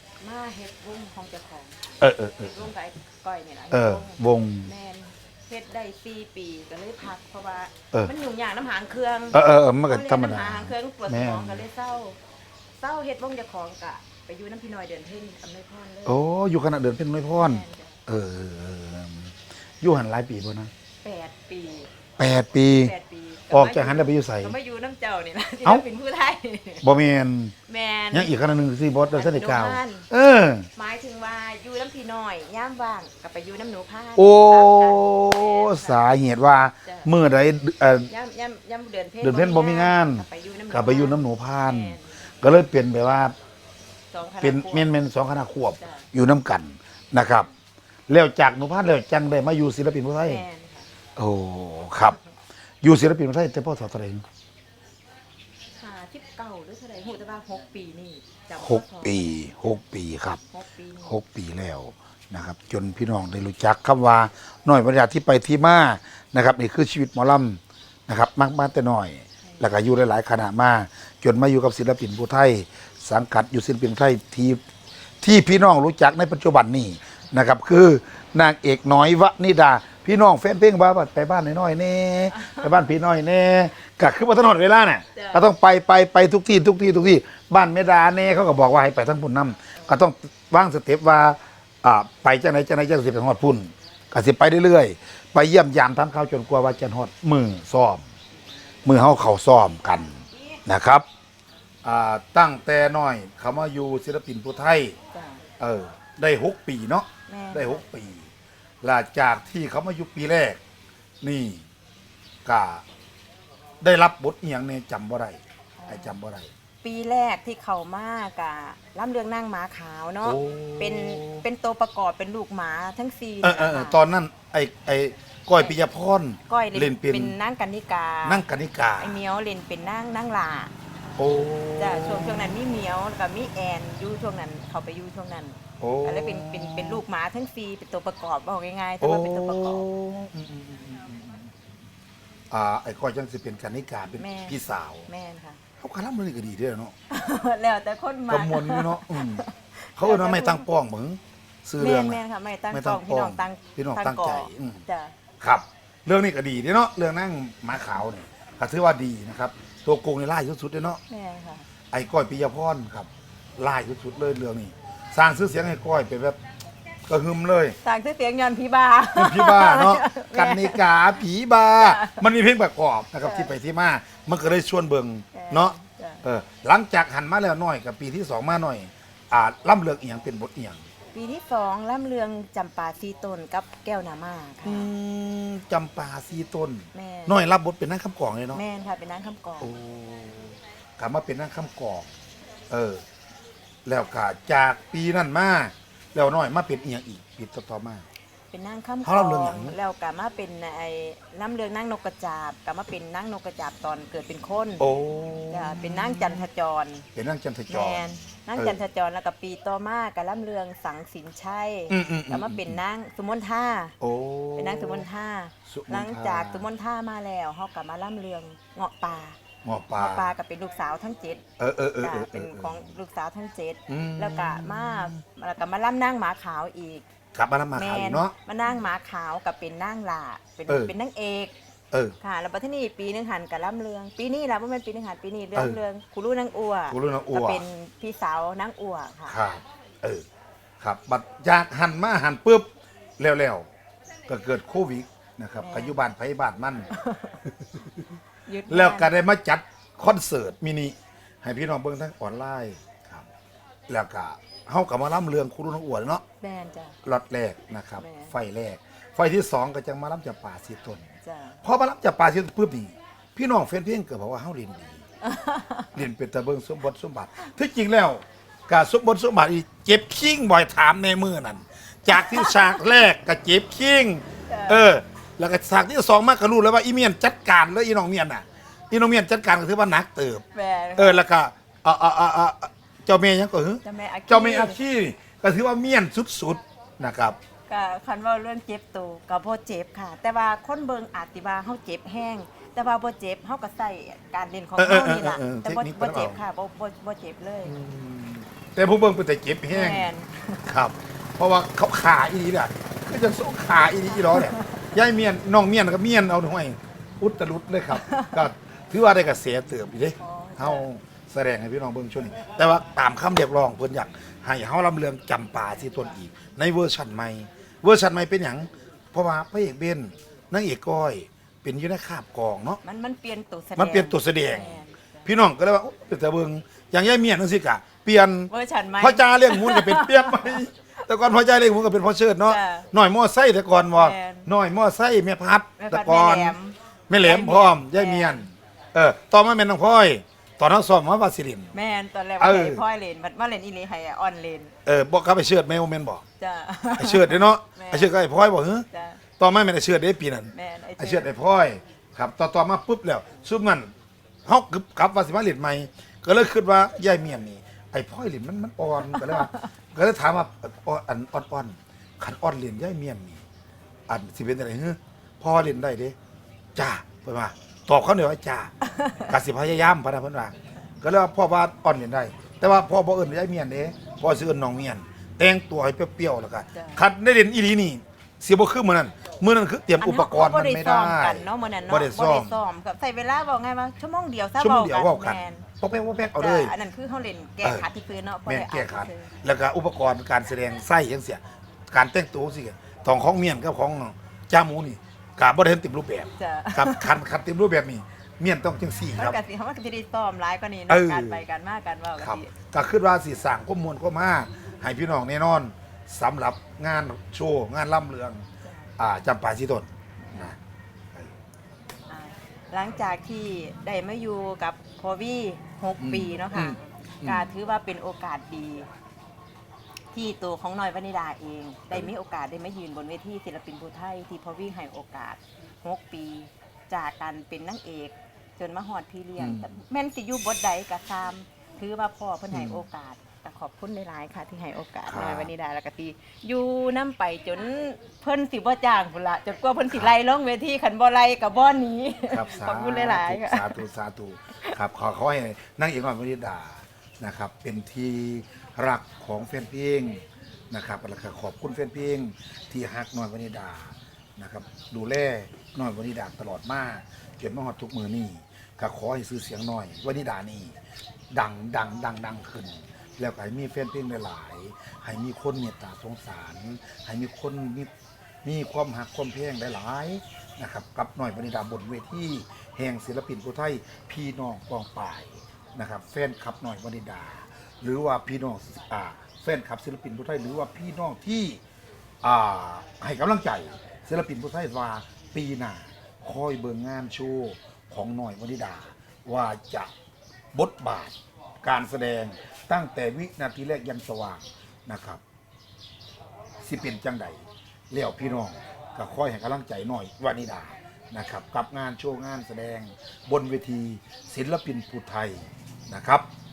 มาเฮ็ดวงของเจ้าของเออเออเออวงกับไอ้ก้อยนี่แหละเออวงแมนเฮ็ดได้สี่ปีก็เลยพักเพราะว่าเออ มันยุ่งยากน้ำหางเครื่องเออเออเออมันก็ธรรมดา น้ำหางเครื่องปวดสแม่มองก็เลยเศร้าเศร้าเฮ็ดวงเจ้าของกะไปอยู่น้ำพี่น้อยเดือนเพ่งอำนวยพรเลยโอ้อยู่ขณะเดินเป็นน้อยพรแม่นจ้ะเออเออเอออยู่หันหลายปีบ่นะแปดปี แปดปี แปดปีออกจากหันแล้วไปอยู่ใส่ ก็มาอยู่น้ำเจ้านี่นะที่เอ้าเราเป็นผู้ไทย บ่แม่นแมน ยังอีกขนาดหนึ่งที่บอสเราเส้นได้กล่าวหนูพานเออ หมายถึงว่าอยู่น้ำพี่น้อยย่ามว่างก็ไปอยู่น้ำหนูพาน โอ้สลับกันสาเหตุว่าจ้ะ เมื่อใดเอ่อ ย่ามย่ามย่ามเดือนเพ่งเดือนเพ็ญบ่มีงาน ก็ไปอยู่น้ำหนูกลับไปอยู่น้ำหนูพาน แม่นก็เลยเปลี่ยนไปว่า สองคณะเป็นครู เมนเมนสองคณะควบจ้ะ อยู่น้ำกันนะครับ แล้วจากหนูพานแล้วจังได้มาอยู่ศิลปินผู้ไทย แม่นค่ะ โอ้ครับ อยู่ศิลปินผู้ไทยแต่พ่อสอตะเรงหาทิพเก่าหรือเท่าไหร่หูแต่ว่าหกปีนี่จำหกปีหกปีครับหกปีนี่หกปีแล้วนะครับ จนพี่น้องได้รู้จักคำว่าน้อยบรรยาที่ไปที่มานะครับนี่คือชีวิตหมอลำนะครับมากมาแต่น้อย แล้วก็อยู่หลายๆคณะมาจนมาอยู่กับศิลปินผู้ไทย สังกัดอยู่ศิลปินผู้ไทยที่ที่พี่น้องรู้จักในปัจจุบันนี้นะครับ คือนางเอกน้อยวนิดา พี่น้องแฟนเพลงบ้าบัดไปบ้านน้อยๆแน่ไปบ้านพี่น้อยแน่ก็คือมาตลอดเวลาเนี่ยก็ต้องไปไปไปทุกที่ทุกที่ทุกที่บ้านเมดาแน่เขาก็บอกว่าให้ไปทั้งพุ่นน้ำก็ต้องวางสเต็ปว่าอ่าไปจังไหนจังไหนจังสิไปฮอดพุ่นก็สิไปเรื่อยๆไปเยี่ยมยามทำข่าวจนกว่าว่าจะฮอดมือซ้อมมือเฮาเข้าซ้อมกันนะครับอ่าตั้งแต่น้อยเขามาอยู่ศิลปินผู้ไทยจ้ะเออได้หกปีเนาะแม่นได้หกปี หลังจากที่เขามาอยู่ปีแรก นี่ก็ได้รับบทอหย่างในจำบ่ได้ไอ้จำบ่ได้ ปีแรกที่เขามากะล่ำเรืองนั่งหมาขาวเนาะโอ้ เป็นเป็นตัวประกอบเป็นลูกหมาทั้งสี่เออเออเออตอนนั้นไอ้ไอ้ก้อยปิยพรก้อยเล่นเป็นเป็นนั่งกันนิกานั่งกนิกาไอเมียวเล่นเป็นนั่งนั่งลาโโอ้ จ้ะช่วงช่วงนั้นมีเหมียวแล้วก็มีแอนอยู่ช่วงนั้นเขาไปอยู่ช่วงนั้น โอ้อะไรเป็นเป็นเป็นลูกหมาทั้งซีเป็นตัวประกอบบอกง่ายๆแต่โอ้ว่าเป็นตัวประกอบ อืมอืมอืมอืมอืมอ่าไอ้ก้อยจังสิเป็นกันนิกาเป็นแม่ พี่สาวแม่นค่ะ เขาคาร่ำมันก็ดีเด้อเนาะแล้วแต่คนมากำมวลอยู่เนาะอืมเขาเอิ้นว่าไม่ตั้งป้องเหมืองซื้อแม่เรื่องนแม่นน่ะ ค่ะไม่ตั้งไม่กตั้ล้องงพี่น้องตั้งพี่น้องตั้งใจก่อืมจ้ะครับ เรื่องนี้ก็ดีเด้อเนาะเรื่องนั่งหมาขาวเนี่ยก็ถือว่าดีนะครับ ตัวโกงในไล่สุดๆเลยเนาะ แม่นค่ะ ไอ้ก้อยปิยพรครับไล่สุดๆเลยเรื่องนี้ สร้างชื่อเสียงให้ก้อยเป็นแบบกระหึ่มเลยต่างชื่อเสียงยอนพี่บา เป็นผีบ้าเนาะแม่กันนิกาผีบามันมีเพลงประกอบนะครับจ้ะที่ไปที่มามันก็ได้ชวนเบิงจ้ะเนาะจ้ะ เออหลังจากหันมาแล้วหน่อยกับปีที่สองมาหน่อย อ่าล่ำเลือกเอียงเป็นบทเอียงปีที่สองล่ำเรืองจำปาซีตนกับแก้วนามาค่ะ อืมจำปาซีต้นแม่ หน่อยรับบทเป็นนั่งคำกองเลยเนาะ แม่นค่ะเป็นนางคำกอง โอ้กลับมาเป็นนั่งคำกองเออ แล้วก็จากปีนั้นมาแล้วหน่อยมาเป็นเอียงอีกปีต่อๆมา เป็นนางคำกเขาอล่ำเรืองหยังงแล้วกลับมาเป็นไอ้ล่ำเรืองนางนกกระจาบกลับมาเป็นนางนกกระจาบตอนเกิดเป็นคนโอ้จ้ะเป็นนางจันทจรเป็นนั่งจันทจแมร นนางเออจันทจรแล้วก็ปีต่อมากับล่ำเรืองสังสินชัยอืมอืมอืมกลับมาเป็นนางสุมนท่าโอ้ เป็นนางสุมนท่าสุมนท่า หลังจากสุมนท่ามาแล้วเขากลับมาล่ำเรืองเงาะป่า หมอปลาเงาะป่าก็เป็นลูกสาวทั้งเจ็ดเออเออเออจ้ะเออเป็นของลูกสาวทั้งเจ็ดอืมแล้วก็มาแล้วก็มาล่ำนางหมาขาวอีกกลับมาทำมาแมขายนเนาะ มานั่งหมาขาวกับเป็นนางหลาเป็นเออ เป็นนางเอกเออ ค่ะ แล้วปัทนี่ปีหนึงหันกับล่ำเรือง ปีนี้แหละว่ามันปีหนึงหันปีนี้เรื่อเองอเรืองคุรุนางอัวกูรู้นะอ้ก็วเป็นพี่สาวนางอัวค่ะ ครับเออ ครับ บัดจากหันมาหันปุ๊บแล้วๆก็เกิดโควิดนะครับแม่พายุบานไผบานมัน ยึดแล้วก็ได้มาจัดคอนเสิร์ตมินิให้พี่น้องเบิ่งทั้งออนไลน์ครับ แล้วก็เฮากับมาล่ำเรืองคุรุนอ้วนเนาะแมนจ้ะ ล็อตแรกนะครับ แม่ ไฟแรก ไฟที่สองก็จังมาล่ำจับป่าสีต้นจ้ะ พอมารับจากปลาเชียงปุ๊บนี่พี่น้องแฟนเพลงเกิดบอกว่าเฮาเรียนดี เรียนเป็นตะเบิงสมบัติสมบัติที่จริงแล้วการสมบัติสมบัติอีเจ็บคิงบ่อยถามในมือนั่นจากที่ฉากแรกก็เจ็บคิงเออ แล้วก็ฉากที่สองมาก็รู้แล้วว่าอีเมียนจัดการแล้วอีน้องเมียนน่ะอีน้องเมียนจัดการก็ถือว่าหนักเติบแมนเออแล้วก็เอ่อเอ่อเอ่อเอ่อเจ้าเมียยังก็หือเจ้าแม่อาคีเจ้าเมียอาชีก็ถือว่าเมียนสุดๆนะครับ ก็คันว่าเรื่องเจ็บตัวก็บ่เจ็บค่ะ แต่ว่าคนเบิ่งอาจสิว่าเฮาเจ็บแห้ง แต่ว่าบ่เจ็บเฮาก็ใส่การเล่นของเออเอเฮาอนี่ล่ะเออเออแต่บ่เทคนิคบ่เจ็บของเรา ค่ะบ่บ่บ่เจ็บเลยแต่ผู้เบิ่งเป็นแต่เจ็บแห้ง แม่น ครับ เพราะว่าเขาขาอีนี้เนี่ยก็จะโซขาอีนี้อีล้อเนี่ย ยายเมียนน้องเมียนกับเมียนเอาหน่อยอุตรุดเลยครับ ก็ถือว่าได้กระแสเติบอยู่เด้อ๋อเฮาแสดงให้พี่น้องเบิ่งช่วงนี้แต่ว่าตามคำเรียกร้องเพิ่นอยากให้เฮาลำเลืองจำปาที่ต้นอีก ในเวอร์ชันใหม่ เวอร์ชันใหม่เป็นหยังเพราะว่าพระเอกเบนนางเอกก้อย เป็นอยู่ในคาบกองเนาะ มันมันเปลี่ยนตัวแสดงมันเปลี่ยนตัวแสดงม่นพี่น้องก็เลยว่าโอ้เป็นแต่เบิ่งอย่างยายเมียนจังซี่กะเปลี่ยนเวอร์ชันใหม่พ่อจ้าเลี้ยงหมูนก็เป็นเปียบไป แต่ก่อนพ่อจ้าเลี้ยงหมูก็เป็นพ่อเชิดเนาะจ้ะหน่อยหม้อไส้แต่ก่อนบ่แม่น หน่อยหม้อไส้แม่พัดแม่พัดแต่ก่อน แม่แหลมแม่แหลมพร้อมแม่ยายนเมียน เออต่อมาแม่นน้องพลอย ตอนนั้นซ้อมมาวาสิลิน แม่นตอนแรกเอว่าอให้พ่อยเลนบัดมาเลนอีหลีให้ออนเลนเออบอกกับไอ้เชิดแม่โมเมนบอกจ้ะไอ้เชิดเด้เนาะแม่ ไอ้เชิดก็ไอ้พลอยบอกเฮ้จ้ะต่อมาแม่นไอ้เชิดเด้ปีนั้นแม่นไอ้เชิด ไอ้พลอย ครับต่อต่อมาปุ๊บแล้วซุปนั้นเฮากึบกลับว่าสิมาเล่นใหม่ ก็เลยคิดว่ายายเมียนนี่ ไอ้พลอยเล่นมันมันอ่อนก็เลยว่าก็เลยถามว่าอ่อนอันอ่อนๆคันอ่อนเล่นยายเมียนนี่อันสิเป็นอะไรเฮ้พ่อเล่นได้เด้จ้าเพิ่นว่าตอบเขาเดียวว่าจ้ากสิพยายามพะนะเพิ่นว่าก็เลยว่าพ่อว่าอ่อนเล่นได้ แต่ว่าพ่อบ่เอิ้นยายเมียนเด้พ่อสิเอิ้นน้องเมียนแต่งตัวให้เปรี้ยวๆแล้วก็จ้ะคัดได้เล่นอีหลีนี่สิบ่คือมื้อนั้นมื้อนั้นคือเตรียมอุปกรณ์มันไม่ได้บ่ซ้อกันเนาะมื้อนั้นเนาะบ่ได้ซ้อมซ้อมกับใส่เวลาบอกไงว่าชั่วโมงเดียวซะชั่วโมงเดียวเว้ากัน แม่นบ่แพ้บ่แพ้เอาเลย จ้ะอันนั้นคือเขาเล่นแก้ขัดที่พื้นเนาะบ่แม่นได้แก้ขัดซื้อแล้วก็อุปกรณ์การแสดงไส้จังเสียการแต่งตัวสิของของเมียนกับของจ้าหมูนี่ก็บ่ได้เห็นเต็มรูปแบบจ้ะครับคันคันเต็มรูปแบบนี้เมียนต้องจังสี่มัคนรับก็สิเขามันก็สิได้ซ้อมหลายกว่านี้เอเนาะอการไปกันมากันเว่าก็ครับสิก็คิดว่าสิสร้างข้อมูลก็มาให้พี่น้องแน่นอนสำหรับงานโชว์งานล่ำเรืองอ่าจำปาสีตนนะอ่าหลังจากที่ได้มาอยู่กับพอวี่ หกปีเนาะค่ะก็ถือว่าเป็นโอกาสดี ที่ตัวของน้อยวนิดาเอง ได้มีโอกาสได้มายืนบนเวทีศิลปินผู้ไทยที่พอวี่ให้โอกาสหกปี จากการเป็นนางเอก จนมาฮอดพี่เลี้ยงอืมแต่แม่นสิอยู่บทใดก็ตามถือว่าพ่อเพิ่นให้อืมโอกาส ก็ขอบคุณหลายๆค่ะ ที่ให้โอกาสครับ นายวันนี้ดาแล้วก็ตีอยู่นํไปจนเพิ่นสิบ่จ้างพุ่นละจนกว่าเพิ่นสิไล่ลงเวทีคันบ่ไล่ก็บ่หนีครับขอบคุณหลายๆค่ะ สาธุสาธุครับขอขอให้นั่งเอกวันวนิดานะครับ เป็นที่รักของแฟนเพลงนะครับแล้วก็ขอบคุณแฟนเพลงที่ฮักน้อยวนิดานะครับดูแลน้อยวนิดาตลอดมาจนมาฮอดทุกมือนี่ก็ขอให้ซื้อเสียงน้อย วนิดานี่ดังดังดังดังขึ้น แล้วก็ให้มีแฟนเพลงหลายๆให้มีคนเมตตาสงสาร ให้มีคนมีมีความหักความเพลงหลายๆนะครับกับหน่อยวนิดาบนเวทีแห่งศิลปินผู้ไทยพี่น้องกองป่ายนะครับแฟนคลับหน่อยวนิดา หรือว่าพี่น้องอ่าแฟนคลับศิลปินผู้ไทยหรือว่าพี่น้องที่อ่าให้กำลังใจศิลปินผู้ไทยว่าปีหน้าคอยเบิ่งงานโชว์ของหน่อยวนิดา ว่าจะบทบาท การแสดงตั้งแต่วินาทีแรกยันสว่างนะครับ สิเป็นจังใดเลี้ยวพี่น้องก็คอยให้กำลังใจหน่อยวานิดานะครับกับงานโชว์งานแสดงบนเวทีศิลปินผู้ไทยนะครับ